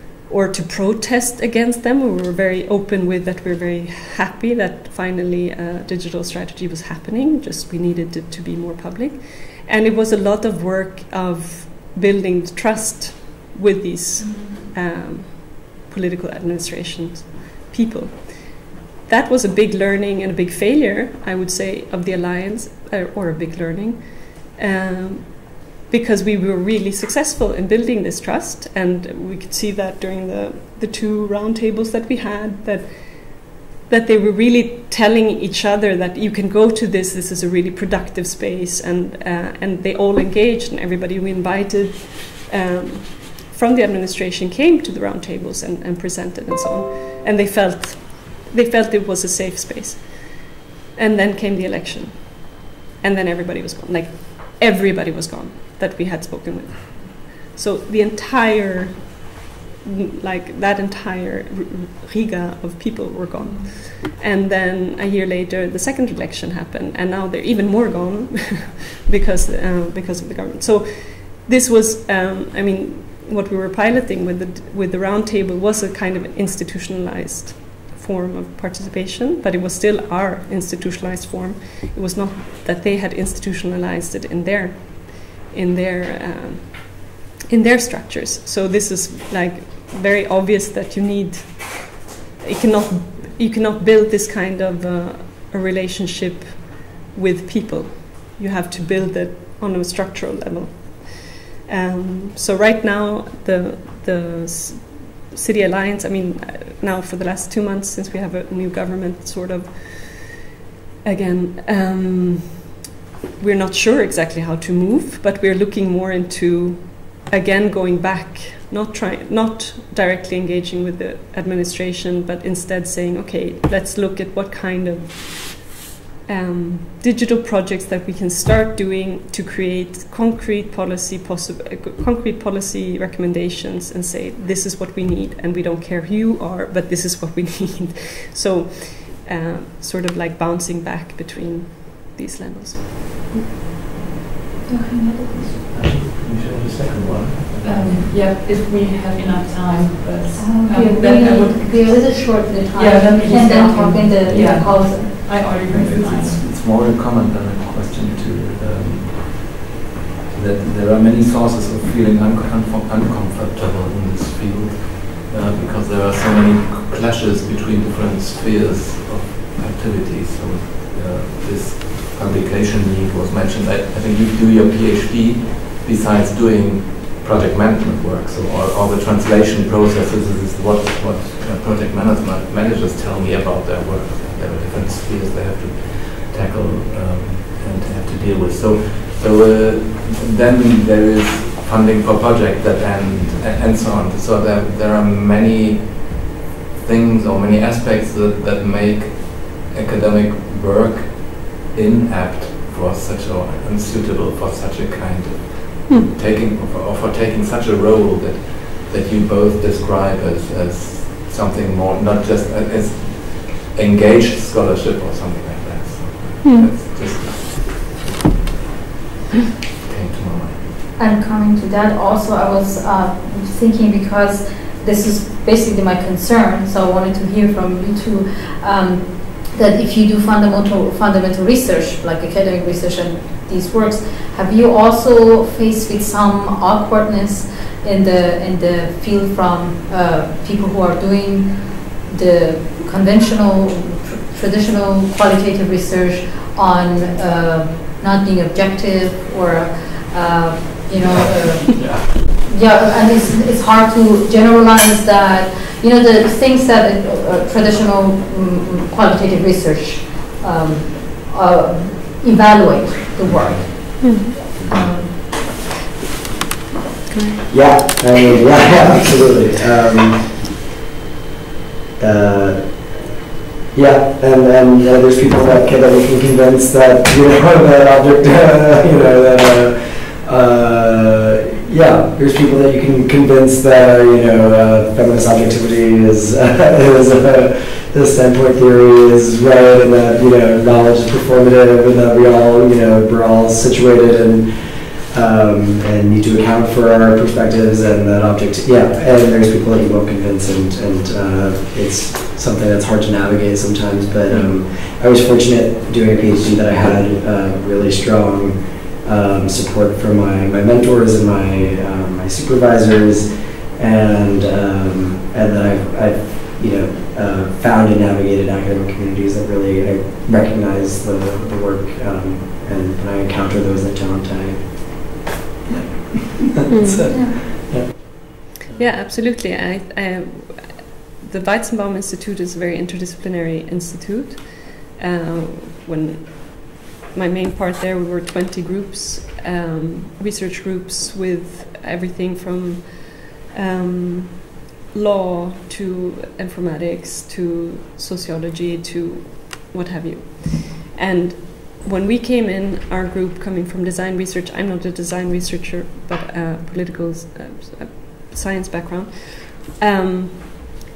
or to protest against them. We were very open with that. We are very happy that finally a digital strategy was happening. Just we needed it to be more public, and it was a lot of work of building trust with these um, political administrations people. That was a big learning and a big failure, I would say, of the alliance, uh, or a big learning. Um, because we were really successful in building this trust, and we could see that during the, the two roundtables that we had that that they were really telling each other that you can go to this. This is a really productive space, and uh, and they all engaged, and everybody we invited um, from the administration came to the roundtables and, and presented and so on, and they felt they felt it was a safe space. And then came the election, and then everybody was gone. Like everybody was gone that we had spoken with. So the entire, like that entire Riga of people were gone. And then a year later, the second election happened, and now they're even more gone because uh, because of the government. So this was, um, I mean, what we were piloting with the with the roundtable was a kind of institutionalized form of participation, but it was still our institutionalized form. It was not that they had institutionalized it in their in their um, in their structures. So this is like very obvious that you need you cannot you cannot build this kind of uh, a relationship with people. You have to build it on a structural level. Um, so right now the the city alliance. I mean, uh, now for the last two months since we have a new government, sort of again. Um, we're not sure exactly how to move, but we're looking more into again going back, not trying, not directly engaging with the administration, but instead saying, okay, let's look at what kind of um, digital projects that we can start doing to create concrete policy concrete policy recommendations, and say this is what we need, and we don't care who you are, but this is what we need. so, uh, sort of like bouncing back between these levels. the second one. Um, yeah, if we have enough time, but um, we, then I would. we are a little short for the time. Yeah, then we and just then talk in the, yeah. in the pause. I already It's, raised mine. it's, it's more a comment than a question to um, that there are many sources of feeling unco- unfo- uncomfortable in this field uh, because there are so many clashes between different spheres of activity. So uh, this publication need was mentioned. I, I think you do your PhD besides doing project management work. So all, all the translation processes is what what uh, project management managers tell me about their work. There are different spheres they have to tackle um, and have to deal with. So so uh, then there is funding for project that and and so on. So there there are many things or many aspects that, that make academic work inapt for such or unsuitable for such a kind of Hmm. taking or for taking such a role that that you both describe as, as something more not just as engaged scholarship or something like that. So Hmm. that's just came to my mind. And coming to that, also I was uh, thinking because this is basically my concern, so I wanted to hear from you two. Um, that if you do fundamental fundamental research, like academic research and these works, have you also faced with some awkwardness in the in the field from uh, people who are doing the conventional, tr- traditional qualitative research on uh, not being objective or, uh, you know, uh, Yeah. yeah, and it's, it's hard to generalize that, you know, the things that uh, uh, traditional mm, qualitative research um, uh, evaluate the work. Um, Yeah, I mean, yeah, yeah, absolutely. Um, uh, yeah, and, and uh, there's people that can, that we can convince that, you know, that object, uh, you know, that, uh, uh, yeah, there's people that you can convince that, you know, uh, feminist objectivity is, is uh, the standpoint theory is right and that, you know, knowledge is performative and that we all, you know, we're all situated and, um, and need to account for our perspectives and that object. Yeah, and there's people that you won't convince, and, and uh, it's something that's hard to navigate sometimes. But um, I was fortunate doing a PhD that I had uh, really strong um, support from my, my mentors and my um, my supervisors, and um, and then I've, I've you know uh, found and navigated academic communities that really I recognize the, the work, um, and when I encounter those that don't, I that's it. Yeah, absolutely. I, I, the Weizenbaum Institute is a very interdisciplinary institute. Uh, when my main part there, we were 20 groups, um, research groups with everything from um, law to informatics to sociology to what have you. And when we came in, our group coming from design research, I'm not a design researcher, but a political uh, science background, um,